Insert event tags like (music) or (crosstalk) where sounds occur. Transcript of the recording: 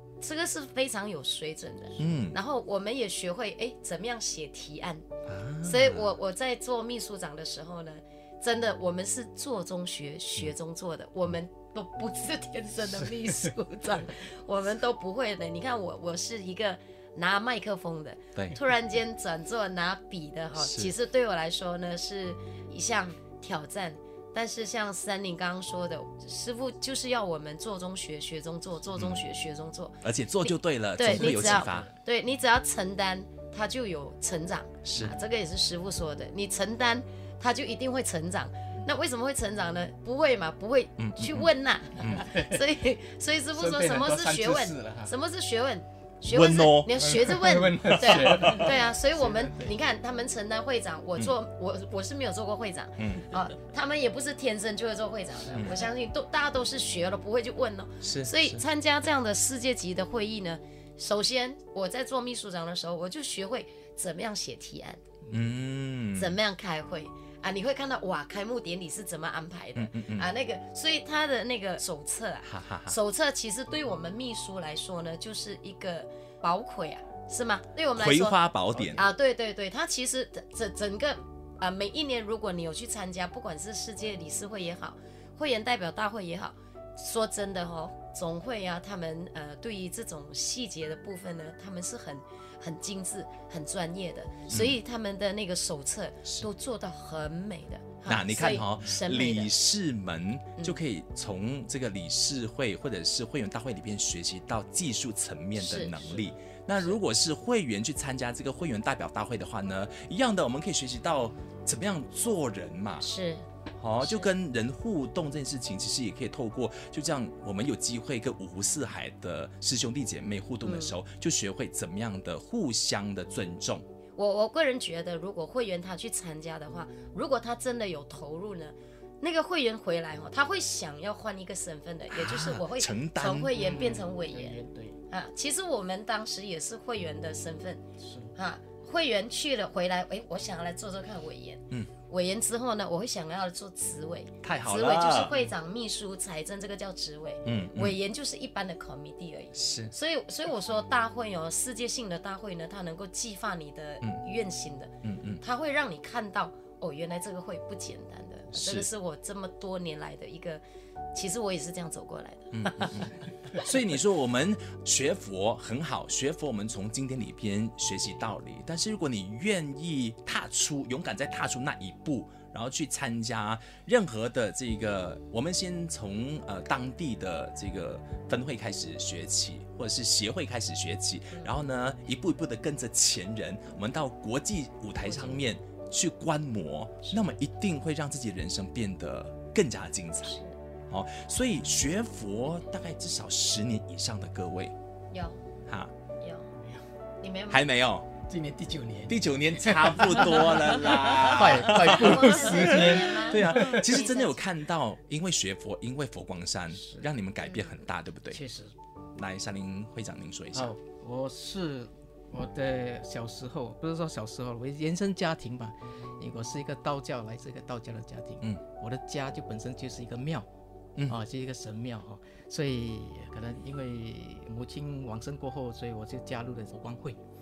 这个是非常有水准的。嗯，然后我们也学会哎怎么样写提案，啊所以我我在做秘书长的时候呢，真的我们是做中学，学中做的，我们都不是天生的秘书长，我们都不会的。你看我我是一个拿麦克风的，对，突然间转做拿笔的哈，是其实对我来说呢是一项挑战。但是像三林刚刚说的，师傅就是要我们做中学，学中做，做中学，学中做。而且做就对了，对嗯总会你有只启要发。对你只要承担，他就有成长。是啊，这个也是师傅说的，你承担，他就一定会成长。那为什么会成长呢？不会嘛，不会嗯去问 (laughs) 呐、所以，所以师傅顺说便什么很多是善学知问识了哈？什么是学问？学问是问哦你要学着问，问对啊对啊。所以我们学着对你看，他们承担会长，我做我我是没有做过会长嗯，啊，他们也不是天生就会做会长的。我相信都大家都是学了，不会去问哦。是，所以是参加这样的世界级的会议呢，首先我在做秘书长的时候，我就学会怎么样写提案，嗯，怎么样开会啊。你会看到哇，开幕典礼是怎么安排的嗯嗯嗯，啊？那个，所以他的那个手册啊，哈哈哈，手册其实对我们秘书来说呢，就是一个宝魁啊，是吗？对我们来葵说花宝典，啊，对对对，它其实整整个啊，每一年如果你有去参加，不管是世界理事会也好，会员代表大会也好，说真的哦，总会啊，他们呃对于这种细节的部分呢，他们是很很精致、很专业的，嗯所以他们的那个手册都做到很美的。哈那你看啊所以哦，审美的嗯理事们就可以从这个理事会或者是会员大会里边学习到技术层面的是能力。那如果是会员去参加这个会员代表大会的话呢，一样的，我们可以学习到怎么样做人嘛，是哦，是就跟人互动这件事情，其实也可以透过就这样，我们有机会跟五湖四海的师兄弟姐妹互动的时嗯候，就学会怎么样的互相的尊重。我我个人觉得，如果会员他去参加的话，如果他真的有投入呢，那个会员回来哦，他会想要换一个身份的，也就是我会承担从会员变成委员、啊嗯对，啊。其实我们当时也是会员的身份是啊，会员去了回来，诶，我想要来做做看委员，嗯，委员之后呢，我会想要做职位，太好职了，位就是会长、秘书、财政，这个叫职位，嗯，嗯委员就是一般的 committee 而已。是所以，所以我说大会哦，世界性的大会呢，它能够激发你的愿心的，嗯嗯。它会让你看到哦，原来这个会不简单的，是这个是我这么多年来的一个，其实我也是这样走过来的。所以你说我们学佛很好，学佛我们从经典里边学习道理，但是如果你愿意踏出，勇敢再踏出那一步，然后去参加任何的这个，我们先从呃当地的这个分会开始学起，或者是协会开始学起，然后呢一步一步的跟着前人，我们到国际舞台上面去观摩，那么一定会让自己的人生变得更加精彩。是，哦，所以学佛大概至少十年以上的各位，有哈，有，你没有还没有，今年第九年，第九年差不多了啦， (laughs) 快快步 (laughs) 入十年。年对啊，其实真的有看到，因为学佛，因为佛光山，让你们改变很大，对不对？确实，来，山林会长，您说一下好，，哦我是我的小时候，不是说小时候，我原生家庭吧，因为我是一个道教，来自一个道教的家庭，嗯，我的家就本身就是一个庙，嗯啊，是一个神庙哦，所以可能因为母亲往生过后，所以我就加入了佛光会，